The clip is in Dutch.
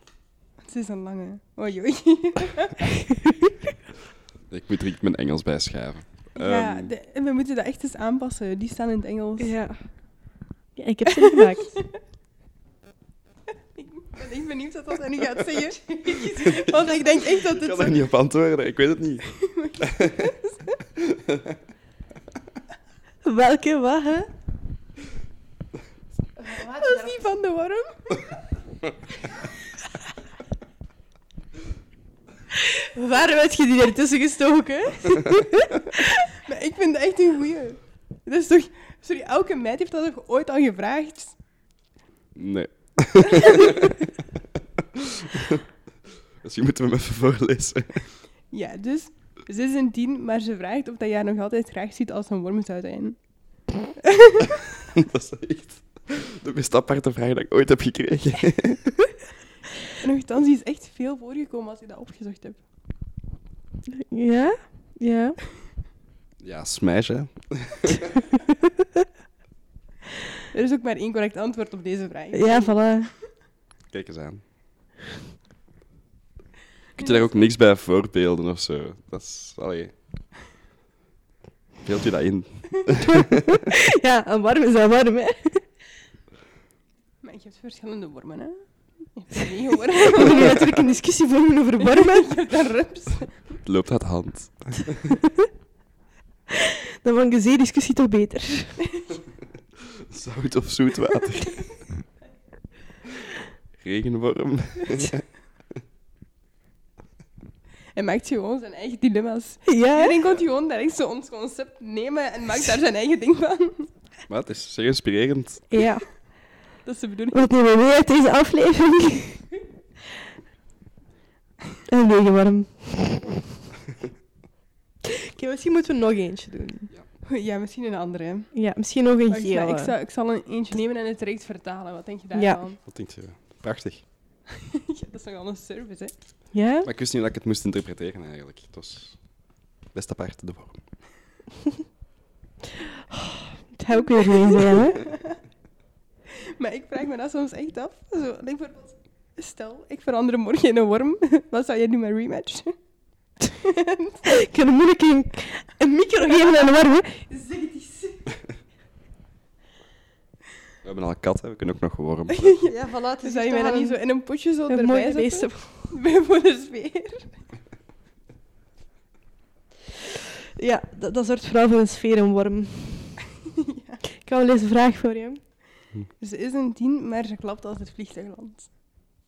Het is een lange. Oei, oei. Ik moet er iets mijn Engels bij schuiven. Ja, Ehm, de- en we moeten dat echt eens aanpassen. Die staan in het Engels. Ja. Ik heb ze niet gemaakt. Ik ben echt benieuwd wat dat nu gaat zeggen. Want ik denk echt dat Ik dit kan zo... er niet op antwoorden, ik weet het niet. Welke, wat, hè? Dat is niet van de worm. Waarom heb je die ertussen gestoken? Maar ik vind dat echt een goeie. Dat is toch... Sorry, elke meid heeft dat toch ooit al gevraagd? Nee. Misschien moeten we hem even voorlezen. Ja, dus ze is een tien, maar ze vraagt of dat jij haar nog altijd graag ziet als een worm zou zijn. Dat is echt de meest aparte vraag die ik ooit heb gekregen. En nogthans, die is echt veel voorgekomen als ik dat opgezocht heb. Ja? Ja. Ja, smash, hè. Er is ook maar één correct antwoord op deze vraag. Ja, voilà. Kijk eens aan. Kun je daar ook niks bij voorbeelden of zo? Dat is... Allee. Beeld je dat in? Ja, een warm is een warm, hè? Maar je hebt verschillende wormen, hè? Je hebt negen wormen. We gaan nu natuurlijk een discussie voeren over warmen. Je hebt een rups. Het loopt uit de hand. Dan vond ik de zeediscussie toch beter. Zout of zoet water? Regenworm. Hij maakt gewoon zijn eigen dilemma's. Ja? Iedereen komt gewoon direct zo ons concept nemen en maakt daar zijn eigen ding van. Maar het is zeer inspirerend. Ja. Dat is de bedoeling. Wat nemen we mee uit deze aflevering? Een regenworm. Oké, misschien moeten we nog eentje doen. Ja, misschien een andere. hè. Ja, misschien nog een Wacht, maar gele. ik, zal, ik zal een eentje nemen en het direct vertalen. Wat denk je daarvan? Ja. Wat denk je? Prachtig. Ja, dat is nogal een service, hè? Ja? Maar ik wist niet dat ik het moest interpreteren eigenlijk. Het was best apart, de vorm. Het gaat ook weer geen zijn, hè? Maar ik vraag me dat soms echt af. Zo, like bijvoorbeeld, stel, ik verander morgen in een worm. Wat zou jij doen met rematch? Ik kan moeilijk een, een micro geven aan de warm, hè? Zeg het eens. We hebben al een kat, hè. we kunnen ook nog worm. Ja, voilà. Dus zou je mij dan niet zo in een potje zo een erbij mooie zetten? beesten. Bij voor de sfeer. Ja, dat, dat zorgt vooral voor een sfeer en warm. Ik hou wel eens een vraag voor je. Ze is een tien, maar ze klapt als het vliegtuig landt.